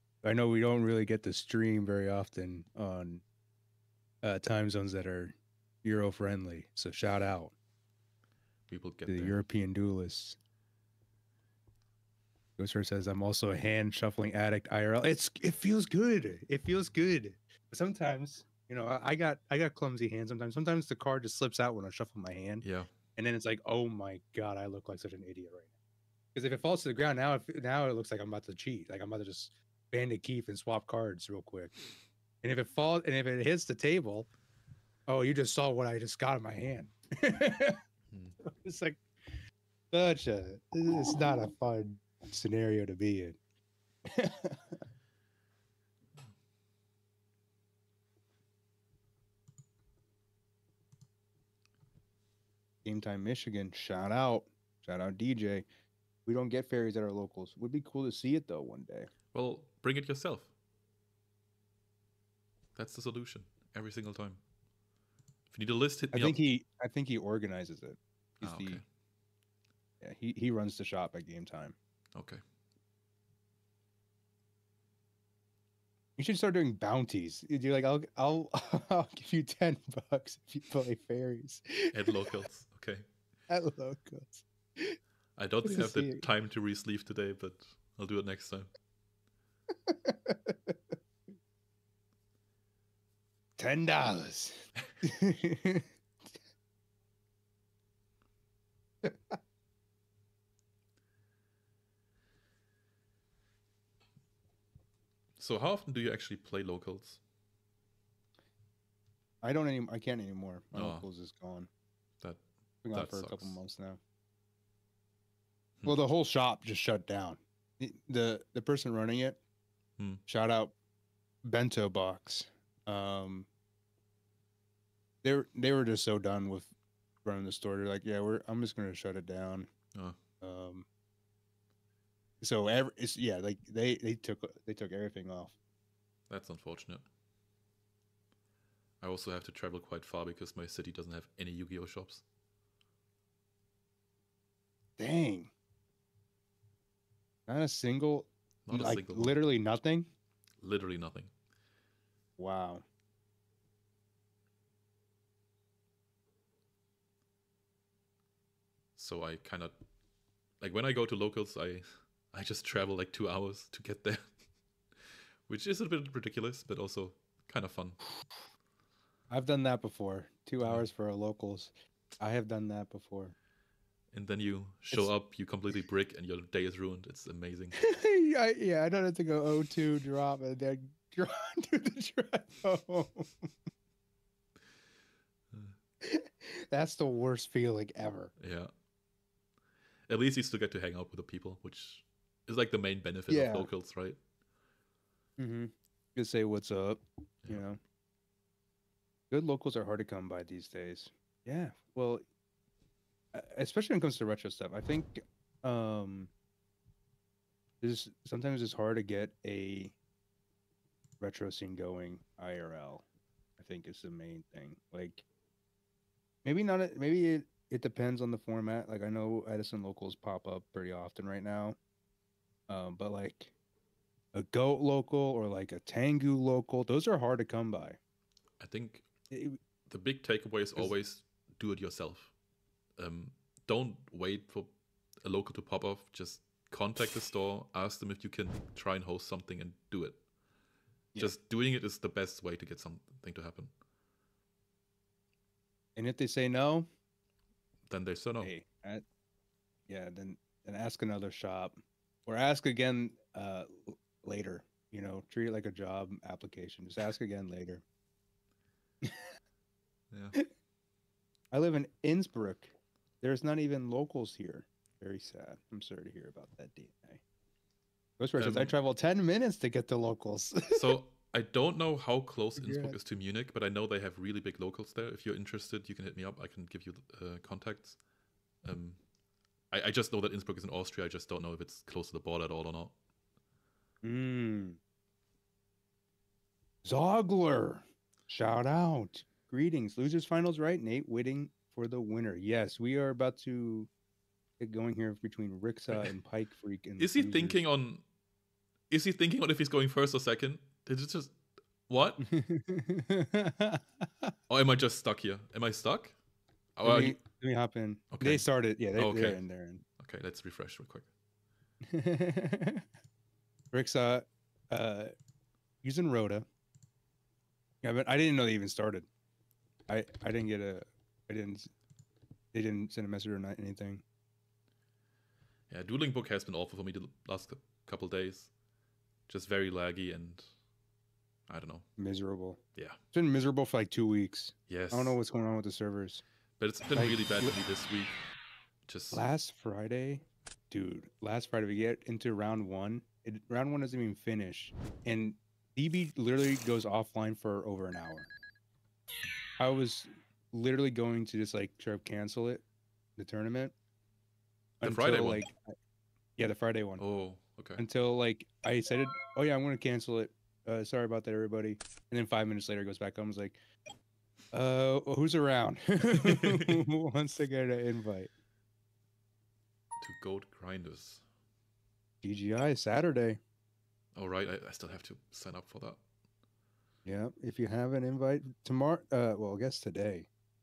I know we don't really get to stream very often on uh, time zones that are Euro friendly. So shout out People get to the there. European duelists. Ghoster says, "I'm also a hand shuffling addict IRL. It's it feels good. It feels good. But sometimes, you know, I, I got I got clumsy hands. Sometimes, sometimes the card just slips out when I shuffle my hand, Yeah. and then it's like, oh my god, I look like such an idiot right now. Because if it falls to the ground now, if, now it looks like I'm about to cheat. Like I'm about to just bandit keep and swap cards real quick. And if it falls and if it hits the table, oh, you just saw what I just got in my hand. Hmm. It's like such a. It's not a fun scenario to be in. Game time Michigan, shout out, shout out DJ. We don't get fairies at our locals. Would be cool to see it though one day. Well, bring it yourself. That's the solution every single time. If you need a list, hit I think up. he, I think he organizes it. He's oh, the, okay. yeah, he he runs the shop at game time. Okay. You should start doing bounties. You're like, I'll I'll I'll give you ten bucks if you play fairies At locals. Okay. at locals. I don't have the you. time to re-sleeve today, but I'll do it next time. Ten dollars. So how often do you actually play locals? I don't any. I can't anymore. My Oh. locals is gone. That- Been gone that for a couple months now. Hmm. Well, the whole shop just shut down. The the, the person running it, Hmm. shout out Bento Box. Um, they were they were just so done with running the store. They're like, yeah, we're I'm just gonna shut it down. Oh. Um. So every it's yeah like they they took they took everything off. That's unfortunate. I also have to travel quite far because my city doesn't have any Yu-Gi-Oh shops. Dang. Not a single, Not a like single literally nothing. Literally nothing. Wow. So I kind of like when I go to locals, I I just travel like two hours to get there, which is a bit ridiculous, but also kind of fun. I've done that before. Two Yeah. hours for a locals. I have done that before. And then you show It's- up, you completely brick, and your day is ruined. It's amazing. I, yeah, I don't have to go 0-2 drop and then do the drive home. That's the worst feeling ever. Yeah. At least you still get to hang out with the people, which is like the main benefit Yeah. of locals, right? Mm-hmm. Just say what's up, you know. Good locals are hard to come by these days. Yeah, well, especially when it comes to retro stuff. I think um, this sometimes it's hard to get a retro scene going IRL. I think is the main thing. Like, maybe not. a- Maybe it it depends on the format. Like I know Edison locals pop up pretty often right now, um, but like a goat local or like a Tengu local, those are hard to come by. I think It- the big takeaway is always do it yourself. Um, don't wait for a local to pop off. Just contact the store, ask them if you can try and host something, and do it. Yeah. Just doing it is the best way to get something to happen. and if they say no, Then they say no. hey, I- yeah, then then ask another shop or ask again uh later. You know, treat it like a job application. Just ask again later. Yeah. I live in Innsbruck. There's not even locals here. Very sad. I'm sorry to hear about that DNA. Ghost Rider says, I Um, travel 10 minutes to get to locals. so I don't know how close Innsbruck out. is to Munich, but I know they have really big locals there. If you're interested, you can hit me up. I can give you uh, contacts. Um, I, I just know that Innsbruck is in Austria. I just don't know if it's close to the border at all or not. Mm. Zogler, shout out. Greetings. Losers finals, right? Nate Whitting for the winner. Yes, we are about to get going here between Rixa and Pike Freak. And Is he Losers. thinking on? Is he thinking on if he's going first or second? Did it just what? oh, am I just stuck here? Am I stuck? Oh, let, me, you- let me hop in. Okay. They started. Yeah, they, Okay. they're in there. And okay, let's refresh real quick. Rick's uh, uh, using Rhoda. Yeah, but I didn't know they even started. I I didn't get a, I didn't, they didn't send a message or not anything. Yeah, Dueling Book has been awful for me the last cou- couple days. Just very laggy and I don't know. Miserable. Yeah. It's been miserable for like two weeks. Yes. I don't know what's going on with the servers. But it's been like, really bad for me this week. Just Last Friday, dude, last Friday we get into round one. It, round one doesn't even finish, and DB literally goes offline for over an hour. I was literally going to just like try to cancel it, the tournament. The Friday one? like, yeah, the Friday one. oh, okay. Until like I said it. Oh yeah, I'm gonna cancel it. Uh, sorry about that, everybody. And then five minutes later, goes back on. I was like, uh, who's around? Who wants to get an invite? To Goat Grinders. GGI Saturday. All right, I, I still have to sign up for that. Yeah, if you have an invite tomorrow, uh, well, I guess today.